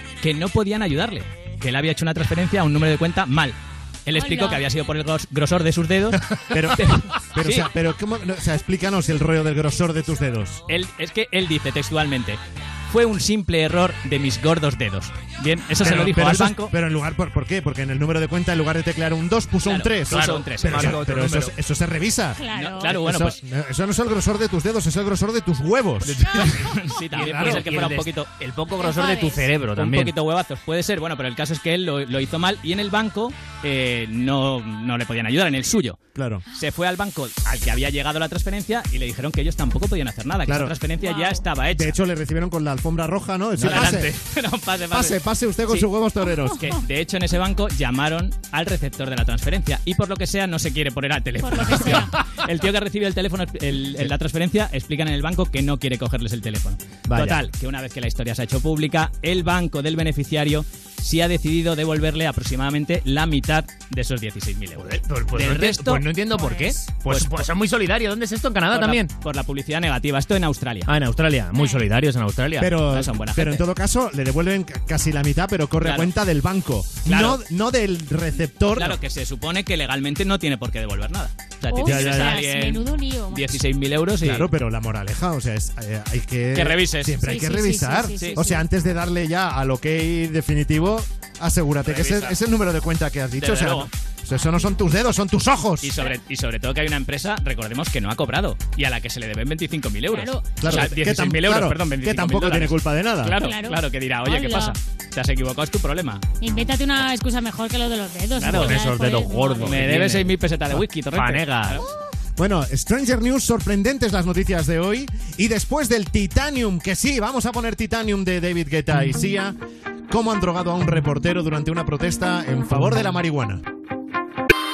que no podían ayudarle, que él había hecho una transferencia a un número de cuenta mal. Él explicó Hola. que había sido por el gros- grosor de sus dedos. Pero, pero, Sí. o sea, pero ¿cómo? No, o sea, explícanos el rollo del grosor de tus dedos. Él, es que él dice textualmente, fue un simple error de mis gordos dedos. Bien, eso se lo dijo pero al eso es- banco. pero en lugar, por, ¿por qué? Porque en el número de cuenta, en lugar de teclear un 2, puso un Claro, 3. puso Claro, un tres, Pero, marca eso- otro pero eso, número. se- eso se revisa. Claro. No, claro, bueno, eso, pues no, eso no es el grosor de tus dedos, es el grosor de tus huevos. sí, también Claro, puede ser que y fuera el un des- poquito, El poco grosor de tu Jodes. cerebro también. un poquito huevazos. Puede ser, bueno, pero el caso es que él lo, lo hizo mal y en el banco eh, no, no le podían ayudar, en el suyo. Claro. se fue al banco al que había llegado la transferencia y le dijeron que ellos tampoco podían hacer nada, que Claro. la transferencia Wow. ya estaba hecha. De hecho, le recibieron con la alfombra roja, ¿no? El sí, No, pase, adelante. No, pase, pase. pase, pase usted con Sí. sus huevos toreros. Que, de hecho, en ese banco llamaron al receptor de la transferencia y por lo que sea no se quiere poner al teléfono. Por lo que sea. El tío que recibió el teléfono, el- el- la transferencia, explican en el banco que no quiere cogerles el teléfono. Vaya. Total, que una vez que la historia se ha hecho pública, el banco del beneficiario sí ha decidido devolverle aproximadamente la mitad de esos 16.000 euros. Joder, pues, pues Del no enti- resto- pues no entiendo por qué. Pues, pues, Pues- son muy solidarios. ¿Dónde es esto? ¿En Canadá Por la- también? por la publicidad negativa. Esto en Australia. Ah, en Australia. Muy solidarios en Australia. Pero, Ah, son buena pero en gente. todo caso, le devuelven c- casi la mitad, pero corre a Claro. cuenta del banco. Claro. No, no del receptor. Claro, que se supone que legalmente no tiene por qué devolver nada. O sea, a ti Ostras, te ya, debes ya. a alguien menudo lío. macho. 16.000 euros y... Claro, pero la moraleja, o sea, es, eh, hay que. Que revises. Siempre hay Sí, que sí, sí, revisar. sí, sí, sí, o sí. sea, antes de darle ya al ok definitivo, asegúrate que ese Revisa. es el número de cuenta que has dicho. Desde o sea, luego. o sea, eso no son tus dedos, son tus ojos. Y sobre, y sobre todo que hay una empresa, recordemos, que no ha cobrado y a la que se le deben 25.000 euros. Claro. Claro, o sea, que 16.000 tam- euros, claro, perdón, 25.000 Que tampoco tiene dólares. culpa de nada. Claro, Claro. claro, que dirá, oye, ¿qué Hola. pasa? Te has equivocado, es tu problema. Invéntate una excusa mejor que lo de los dedos. Claro, porque ya esos después- dedos Pues gordos. Me que debes tiene. 6.000 Ah. pesetas de whisky, torrente. Fanegas. Bueno, Stranger News, sorprendentes las noticias de hoy. Y después del Titanium, que sí, vamos a poner Titanium de David Guetta y Sia, cómo han drogado a un reportero durante una protesta en favor de la marihuana.